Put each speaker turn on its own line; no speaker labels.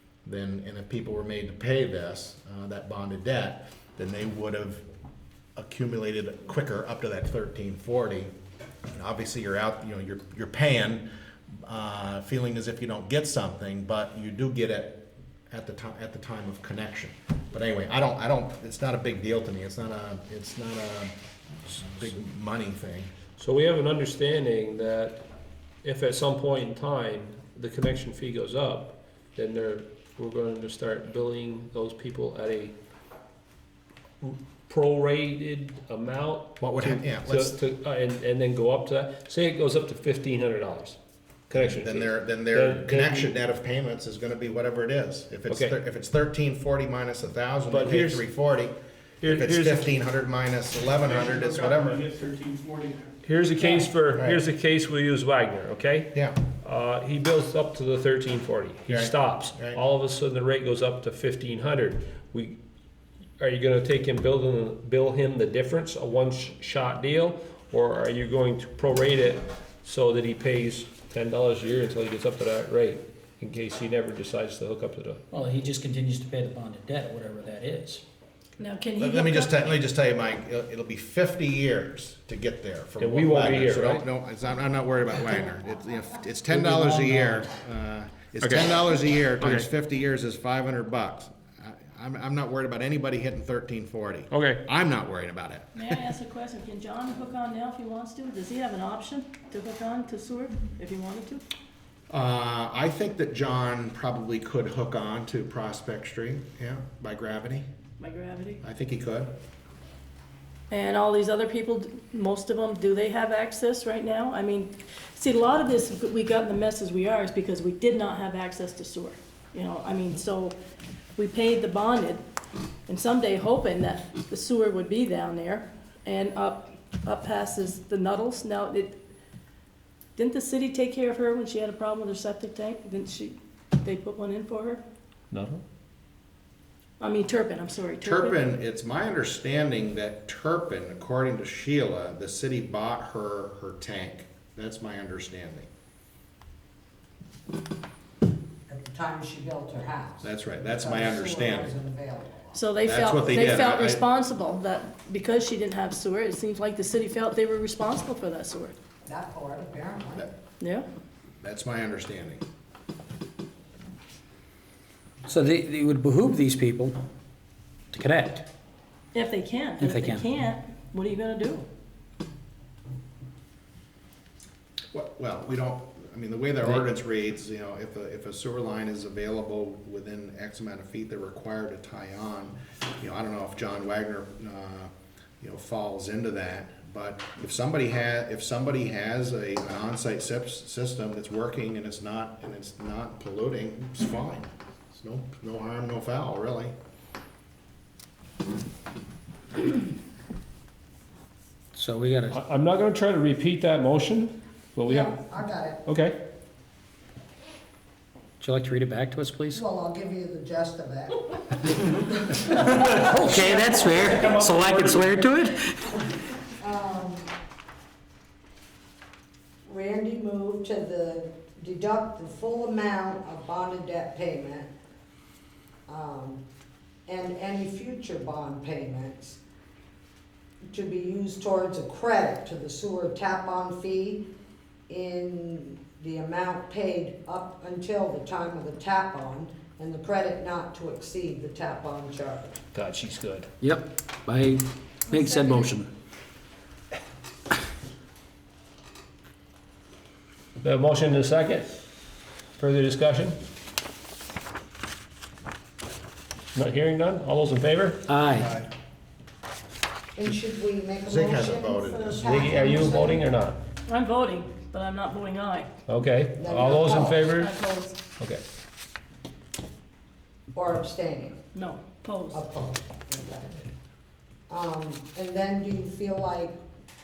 then, and if people were made to pay this, uh, that bonded debt, then they would have accumulated quicker up to that thirteen forty. And obviously, you're out, you know, you're, you're paying, uh, feeling as if you don't get something, but you do get it at the time, at the time of connection. But anyway, I don't, I don't, it's not a big deal to me, it's not a, it's not a big money thing.
So we have an understanding that if at some point in time, the connection fee goes up, then they're, we're going to start billing those people at a prorated amount.
What would happen, yeah,
To,
let's,
to, uh, and, and then go up to that, say it goes up to fifteen hundred dollars, connection
then
fee.
their, then
Then-
their
then-
connection net of payments is gonna be whatever it is. If it's,
Okay.
thir- if it's thirteen forty minus a thousand, they
But
pay
here's-
three forty.
Here-
If it's
here's, a-
fifteen hundred minus eleven hundred, it's whatever,
It's thirteen forty.
here's a case for,
Right.
here's a case we use Wagner, okay?
yeah.
Uh, he builds up to the thirteen forty, he
Right.
stops,
Right.
all of a sudden the rate goes up to fifteen hundred. We, are you gonna take him, build him, bill him the difference, a one-shot deal? Or are you going to prorate it so that he pays ten dollars a year until he gets up to that rate? In case he never decides to hook up to the,
Well, he just continues to pay the bonded debt, whatever that is.
Now, can he?
Let let me
hook
just,
up-
tell- let me just tell you, Mike, it'll, it'll be fifty years to get there from.
Yeah, we won't be
Wagner, so
here,
don't-
right?
No, it's- I'm, I'm not worried about Wagner. It's, you know, it's ten dollars a year. uh, It's ten dollars a year times
Okay.
fifty years is five hundred bucks. I- I'm, I'm not worried about anybody hitting thirteen forty.
okay,
I'm not worried about it.
May I ask a question? Can John hook on now if he wants to? Does he have an option to hook on to sewer if he wanted to?
Uh, I think that John probably could hook on to Prospect Street, yeah, by gravity.
By gravity?
I think he could.
And all these other people, most of them, do they have access right now? I mean, see, a lot of this, we got in the mess as we are, is because we did not have access to sewer. You know, I mean, so we paid the bonded, and someday hoping that the sewer would be down there and up, up passes the Nuddles. Now, it, didn't the city take care of her when she had a problem with her septic tank? Didn't she, they put one in for her?
no,
I mean, Turpin, I'm sorry, Turpin.
Turpin, it's my understanding that Turpin, according to Sheila, the city bought her her tank. That's my understanding.
at the time she built her house.
That's right, that's my
Because sewer
understanding.
wasn't available.
So they
That's what
felt,
they
they
did.
felt
I- I-
responsible that because she didn't have sewer, it seems like the city felt they were responsible for that sewer.
That part, apparently.
That-
Yeah?
That's my understanding.
So they, it would behoove these people to connect.
If they can.
If they can.
If they can't, what are you gonna do?
Well- Well, we don't, I mean, the way their
They-
ordinance reads, you know, if a, if a sewer line is available within X amount of feet, they're required to tie on. You know, I don't know if John Wagner, uh, you know, falls into that, but if somebody has, if somebody has a, an onsite sip, system that's working and it's not, and it's not polluting, it's fine. It's no, no harm, no foul, really.
So we gotta,
I, I'm not gonna try to repeat that motion, but we have,
I got it.
okay.
would you like to read it back to us, please?
Well, I'll give you the gist of it.
Okay, that's fair. So I can swear to it?
Um, Randy moved to the, deduct the full amount of bonded debt payment um, and any future bond payments to be used towards a credit to the sewer tap-on fee in the amount paid up until the time of the tap-on and the credit not to exceed the tap-on charge.
God, she's good.
Yep, I make said motion.
The motion in a second. Further discussion? Not hearing none? All those in favor?
Aye.
And should we make a motion for
Zig hasn't voted this.
tap-on?
Ziggy, are you voting or not?
I'm voting, but I'm not voting aye.
Okay,
No,
all those in
no.
I
favor?
oppose,
Okay.
Or abstaining?
no, oppose.
Opposed. Um, and then do you feel like,